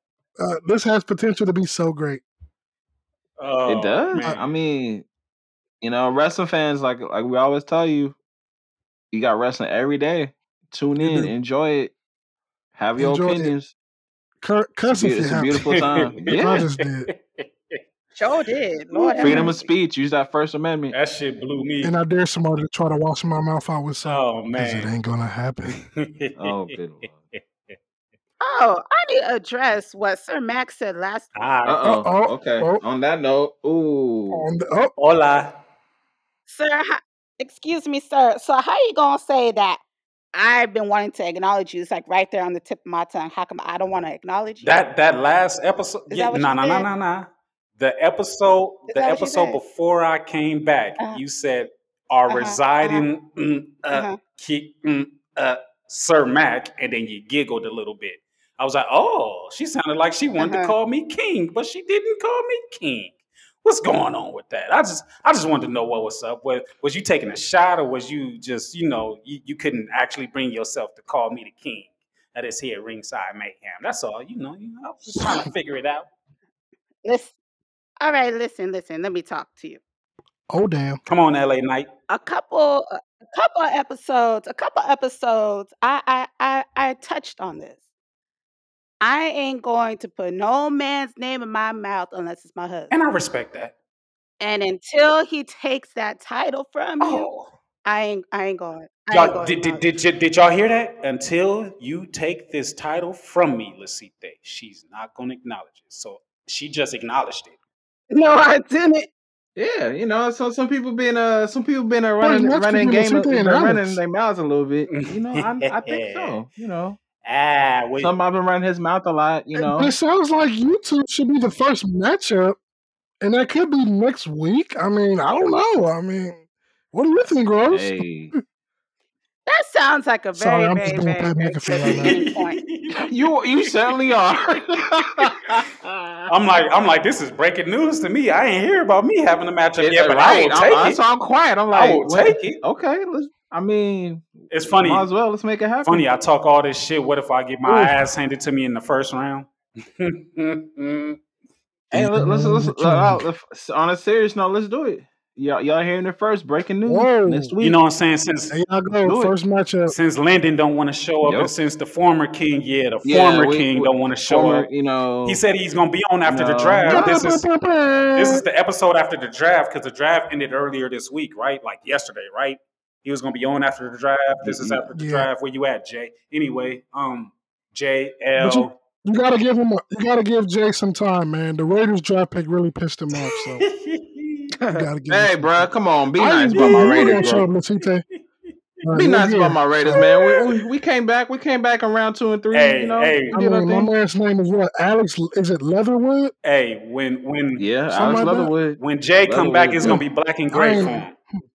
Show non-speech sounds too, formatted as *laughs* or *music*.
uh, this has potential to be so great. it oh does. Uh, man. I mean, you know, wrestling fans like like we always tell you, you got wrestling every day. Tune you in, do enjoy it, have your enjoy it. opinions. Cur- It's a Cuss be- if you it's a have to. beautiful time. I Yeah, just did, Sure did. Lord have freedom of mercy. speech. Use that First *laughs* Amendment. that shit blew me. and I dare somebody to try to wash my mouth out with soap Oh because it man. *laughs* ain't gonna happen. *laughs* Oh, good lord. Oh, I need to address what Sir Max said last week. Hi. Uh Uh oh. oh. Okay. Oh, On that note, ooh, on the, oh, Hola. Sir, how, excuse me, sir. So how you gonna say that I've been wanting to acknowledge you? It's like right there on the tip of my tongue. How come I don't want to acknowledge you? That that last episode, Is yeah, that what nah, you nah, nah, said? nah, nah. The episode, Is that the what you episode said? before I came back, Uh you said are huh. Uh huh. residing mm, Uh uh, huh. ki, mm, uh, Sir Mac, and then you giggled a little bit. I was like, oh, she sounded like she Uh wanted to huh. call me King, but she didn't call me King. What's going on with that? I just, I just wanted to know what was up. Was, was you taking a shot, or was you just, you know, you, you couldn't actually bring yourself to call me the King? that is here at ringside mayhem. That's all. You know, you know, I was just trying to figure it out. Listen. All right. Listen. Listen. Let me talk to you. oh damn. Come on, LA Knight. a couple a couple episodes a couple episodes I, I i i touched on this i ain't going to put no man's name in my mouth unless it's my husband And I respect that. and until he takes that title from you Oh. I ain't I ain't going. I ain't Y'all, going did, did, March. did, y- did y'all hear that? Until you take this title from me, Lasite, she's not going to acknowledge it. So she just acknowledged it. No, I didn't. Yeah, you know, so some people been uh some people been uh, Where's running Mexican running game uh, Lucite been and running Alex? their mouths a little bit. You know, I I think so. You know, ah, wait. *laughs* some of them running his mouth a lot. You It, but it know, sounds like you two should be the first matchup, and that could be next week. I mean, I don't know. I mean, what do you think, Rose? hey, That sounds like a Sorry, very, I'm just very, doing very, Pat very McAfee good right now. beginning *laughs* *laughs* point. you you *laughs* certainly *laughs* are. I'm like, I'm like, this is breaking news to me. I ain't hear about me having a matchup It, yet, uh, but I will right, I'm, take I, it. so I'm quiet. I'm I like, will what? take it. Okay, let's. I mean, It's might funny. as well. Let's make it happen. Funny, I talk all this shit. What if I get my Oof. ass handed to me in the first round? *laughs* Hey, Deep in let, the let's room *laughs* let's with let- uh, King. let's- on a serious note, let's do it. Y'all, y'all hearing it first? Breaking news next Whoa. you week. know what I'm saying? Since There y'all Let's go. do it. First matchup. since Landon don't want to show up, Yep. and since the former king, yeah, the Yeah, former we, king we don't want to show former, up. you He know, said he's gonna be on you after the know, draft. Ba, This ba, is ba, this ba. is the episode after the draft because the draft ended earlier this week, right? Like yesterday, right? He was gonna be on after the draft. This is y- after the Yeah. draft. Where you at, Jay? Anyway, um, J But you L. *laughs* you gotta give him a, you gotta give Jay some time, man. The Raiders draft pick really pissed him off, so you y- *laughs* gotta give him hey, some bruh, time. come on, be I nice just about bet my you were Raiders, gonna bro. show up, Latite. But Be we're nice about here, my Raiders, so man. We, we we came back. We came back in round two and three. You hey, know, hey, we I did our mean, my thing. man's name is what? Alex? Is it Leatherwood? hey. When when Yeah, Alex Something like that. Leatherwood. when Jay come back, Leatherwood, it's Yeah, yep. gonna be black and I gray for ain't. him.